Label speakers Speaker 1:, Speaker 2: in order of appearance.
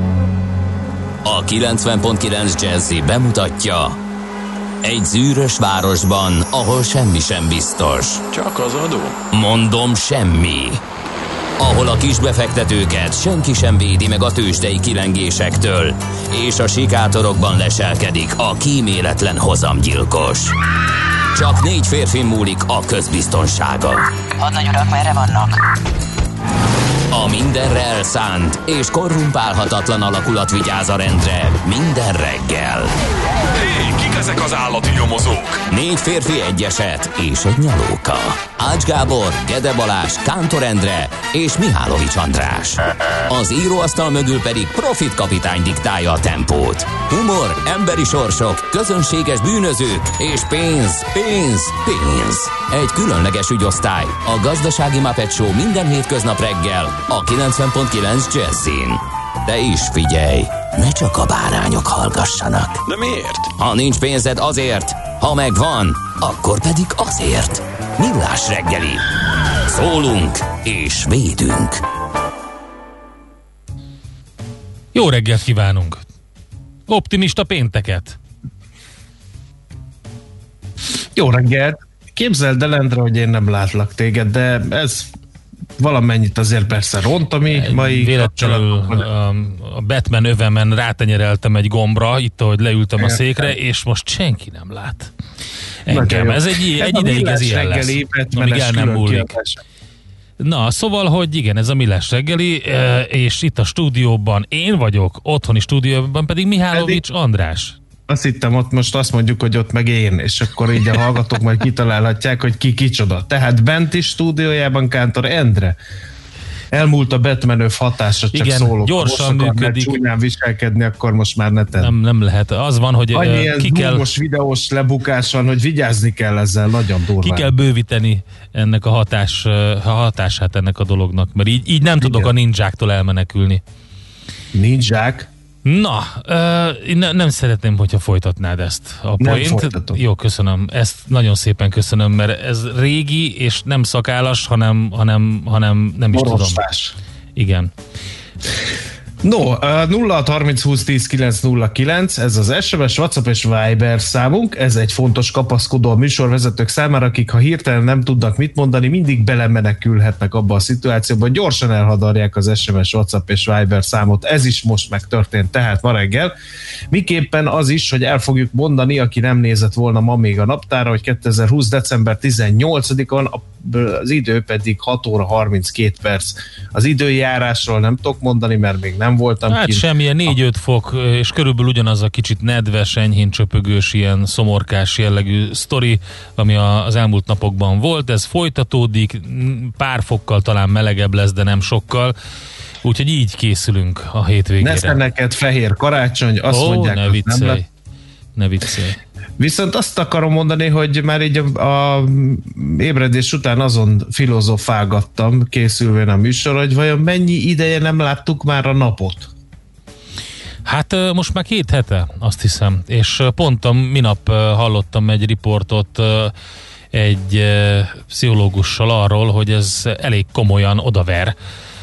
Speaker 1: A 90.9 Jazzy bemutatja Egy zűrös városban, ahol semmi sem biztos.
Speaker 2: Csak az adó?
Speaker 1: Mondom semmi. Ahol a kisbefektetőket senki sem védi meg a tőzsdei kilengésektől, és a sikátorokban leselkedik a kíméletlen hozamgyilkos. Csak négy férfi múlik a közbiztonsága.
Speaker 3: Hadnagy urak, merre vannak?
Speaker 1: A mindenre elszánt és korrumpálhatatlan alakulat vigyáz a rendre minden reggel.
Speaker 2: Hé, kik ezek az állati nyomozók?
Speaker 1: Négy férfi egyeset és egy nyalóka. Ács Gábor, Gede Balázs, Kántor Endre és Mihálovics András. Az íróasztal mögül pedig Profit kapitány diktálja a tempót. Humor, emberi sorsok, közönséges bűnözők és pénz, pénz, pénz. Egy különleges ügyosztály. A Gazdasági Muppet Show minden hétköznap reggel a 90.9 Jazzin. De is figyelj, ne csak a bárányok hallgassanak.
Speaker 2: De miért?
Speaker 1: Ha nincs pénzed azért, ha megvan, akkor pedig azért. Millás reggeli. Szólunk és védünk.
Speaker 4: Jó reggelt kívánunk! Optimista pénteket!
Speaker 5: Jó reggelt! Képzeld el, Endre, hogy én nem látlak téged, de ez valamennyit azért persze ront a mi mai
Speaker 4: Véletlenül um, a Batman övemen rátenyereltem egy gombra, itt ahogy leültem a székre, és most senki nem lát. Engem. Ez egy, egy
Speaker 5: a
Speaker 4: ideig ez ilyen lesz. Amíg el nem múlik.
Speaker 5: kiadás.
Speaker 4: Na, szóval, hogy igen, ez a Millás reggeli, eh, és itt a stúdióban én vagyok, otthoni stúdióban pedig Mihálovics András.
Speaker 5: Azt hittem, ott most azt mondjuk, hogy ott meg én, és akkor így a hallgatók majd kitalálhatják, hogy ki kicsoda. Tehát bent is stúdiójában Kántor Endre. Elmúlt a Batman hatása, csak
Speaker 4: Igen,
Speaker 5: szólok.
Speaker 4: Gyorsan
Speaker 5: most
Speaker 4: működik.
Speaker 5: csúnyán viselkedni, akkor most már ne.
Speaker 4: Nem, nem lehet. Az van, hogy
Speaker 5: Annyi ilyen
Speaker 4: ki kell,
Speaker 5: zoomos videós lebukás van, hogy vigyázni kell ezzel, nagyon
Speaker 4: ki
Speaker 5: durván.
Speaker 4: kell bővíteni ennek a, hatás, a hatását ennek a dolognak, mert így, így nem tudok
Speaker 5: Igen.
Speaker 4: a ninjáktól elmenekülni.
Speaker 5: Ninják.
Speaker 4: Na, én ne, nem szeretném, hogyha folytatnád ezt a
Speaker 5: Nem
Speaker 4: point.
Speaker 5: folytatom.
Speaker 4: Jó, köszönöm. Ezt nagyon szépen köszönöm, mert ez régi, és nem szakállas, hanem, hanem, hanem nem is tudom.
Speaker 5: Borosvás.
Speaker 4: Igen.
Speaker 5: No, 0 30 20 10 909, ez az SMS, WhatsApp és Viber számunk, ez egy fontos kapaszkodó a műsorvezetők számára, akik ha hirtelen nem tudnak mit mondani, mindig belemenekülhetnek abba a szituációba, gyorsan elhadarják az SMS, WhatsApp és Viber számot. Ez is most megtörtént, tehát ma reggel. Miképpen az is, hogy el fogjuk mondani, aki nem nézett volna ma még a naptára, hogy 2020. december 18-on, a- az idő pedig 6 óra 32 perc. Az időjárásról nem tudok mondani, mert még nem voltam
Speaker 4: Hát
Speaker 5: kint.
Speaker 4: semmilyen 4-5 fok, és körülbelül ugyanaz a kicsit nedves, enyhén csöpögős, ilyen szomorkás jellegű sztori, ami az elmúlt napokban volt. Ez folytatódik, pár fokkal talán melegebb lesz, de nem sokkal. Úgyhogy így készülünk a hétvégére.
Speaker 5: Nesze neked fehér karácsony, azt
Speaker 4: Ó,
Speaker 5: mondják,
Speaker 4: ne
Speaker 5: az nem
Speaker 4: viccelj.
Speaker 5: lett.
Speaker 4: Ne viccelj.
Speaker 5: Viszont azt akarom mondani, hogy már így a, a ébredés után azon filozofálgattam, készülvén a műsor, hogy vajon mennyi ideje nem láttuk már a napot.
Speaker 4: Hát most már két hete, azt hiszem, és pont a minap hallottam egy riportot egy pszichológussal arról, hogy ez elég komolyan odaver,